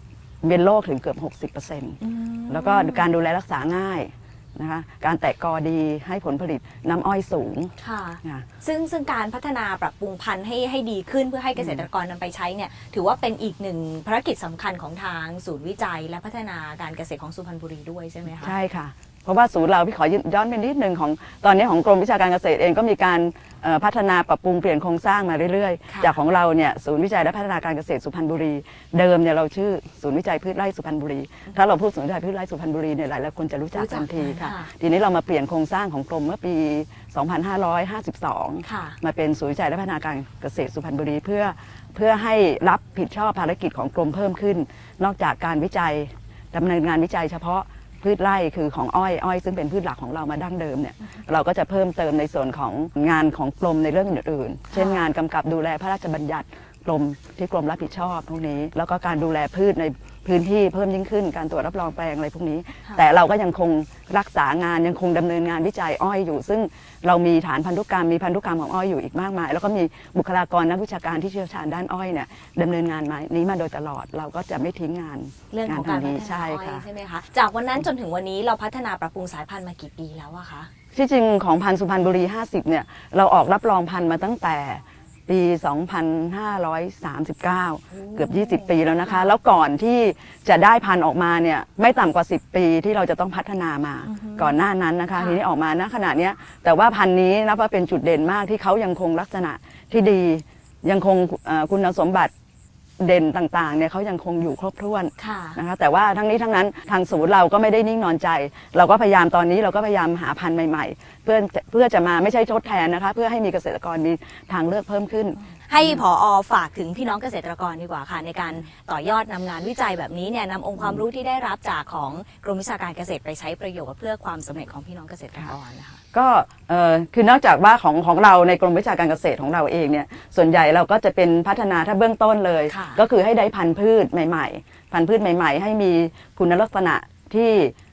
เป็นโรคถึงเกือบหกสิบเปอร์เซ็นต์แล้วก็การดูแลรักษาง่าย นะคะการแตกกอดีให้ผลผลิตน้ำอ้อยสูง ค่ะค่ะซึ่งซึ่งการพัฒนาปรับปรุงพันธุ์ให้ให้ดีขึ้นเพื่อให้เกษตรกรนำไปใช้เนี่ยถือว่าเป็นอีกหนึ่งภารกิจสำคัญของทางศูนย์วิจัย และพัฒนาการเกษตรของสุพรรณบุรีด้วยใช่ไหมคะ ใช่ค่ะ เพราะว่าศูนย์เราพี่ขอย้อนไปนิดนึงของตอนนี้ของกรมวิชาการเกษตรเองก็มีการเอ่อพัฒนาปรับปรุงเปลี่ยนโครงสร้างมาเรื่อยค่ะๆจากของเราเนี่ยศูนย์วิจัยและพัฒนาการเกษตรสุพรรณบุรี เดิมเนี่ยเราชื่อศูนย์วิจัยพืชไร่สุพรรณบุรี ถ้าเราพูดศูนย์วิจัยพืชไร่สุพรรณบุรีเนี่ยหลายๆคนจะรู้จักทันทีค่ะ ทีนี้เรามาเปลี่ยนโครงสร้างของกรมเมื่อปี 2552ค่ะมาเป็นศูนย์วิจัยและพัฒนาการเกษตรสุพรรณบุรีเพื่อเพื่อให้รับผิดชอบภารกิจของกรมเพิ่มขึ้น นอกจากการวิจัยดำเนินงานวิจัยเฉพาะ พืชไร่คือของอ้อยอ้อย ซึ่งเป็นพืชหลักของเรามาดั้งเดิมเนี่ยเราก็จะเพิ่มเติมในส่วนของงานของกรมในเรื่องอื่นๆ เช่นงานกำกับดูแลพระราชบัญญัติกรมที่กรมรับผิดชอบพวกนี้ แล้วก็การดูแลพืชใน พื้นที่เพิ่มยิ่งขึ้นการตรวจรับรองแปลงอะไรพวกนี้ค่ะแต่เราก็ยังคงรักษางานยังคงดำเนินงานวิจัยอ้อยอยู่ ซึ่งเรามีฐานพันธุกรรมมีพันธุกรรมของอ้อยอยู่อีกมากมาย แล้วก็มีบุคลากรนักวิชาการที่เชี่ยวชาญด้านอ้อยเนี่ยดำเนินงานมานี้มาโดยตลอดเราก็จะไม่ทิ้งงานเรื่องของการพัฒนาใช่อ้อยค่ะใช่ไหมคะจากวันนั้นจนถึงวันนี้เราพัฒนาปรับปรุงสายพันธุ์มากี่ปีแล้วอะคะที่จริงของพันธุ์สุพรรณบุรี 50 เนี่ย เราออกรับรองพันธุ์มาตั้งแต่ ปี 2539 เกือบ 20 ปีแล้วนะคะ แล้วก่อนที่จะได้พันธุ์ออกมาเนี่ยไม่ต่ำกว่า 10 ปีที่เราจะต้องพัฒนามา ก่อนหน้านั้นนะคะค่ะทีนี้ออกมาณขณะเนี้ยแต่ว่าพันธุ์นี้นับว่าเป็นจุดเด่นมากที่เขายังคงลักษณะที่ดี ยังคงเอ่อคุณสมบัติ เด่นต่างๆเนี่ยเขายังคงอยู่ครบถ้วนค่ะนะคะแต่ว่าทั้งนี้ทั้งนั้นทางศูนย์เราก็ไม่ได้นิ่งนอนใจ เราก็พยายามตอนนี้เราก็พยายามหาพันธุ์ใหม่ๆ เพื่อเพื่อจะมาไม่ใช่ทดแทนนะคะเพื่อให้มีเกษตรกรมีทางเลือกเพิ่มขึ้น ให้ผอฝากถึงพี่น้องเกษตรกรดีกว่าค่ะ ในการต่อยอดนำงานวิจัยแบบนี้เนี่ยนำองค์ความรู้ที่ได้รับจากของกรมวิชาการเกษตรไปใช้ประโยชน์เพื่อความสำเร็จของพี่น้องเกษตรกรนะคะ ก็เอ่อคือนอกจากว่าของของเราในกรมวิชาการเกษตรของเราเองเนี่ยส่วนใหญ่เราก็จะเป็นพัฒนาถ้าเบื้องต้นเลย ค่ะ ก็คือให้ได้พันธุ์พืชใหม่ ๆ พันธุ์พืชใหม่ ๆ ให้มีคุณลักษณะที่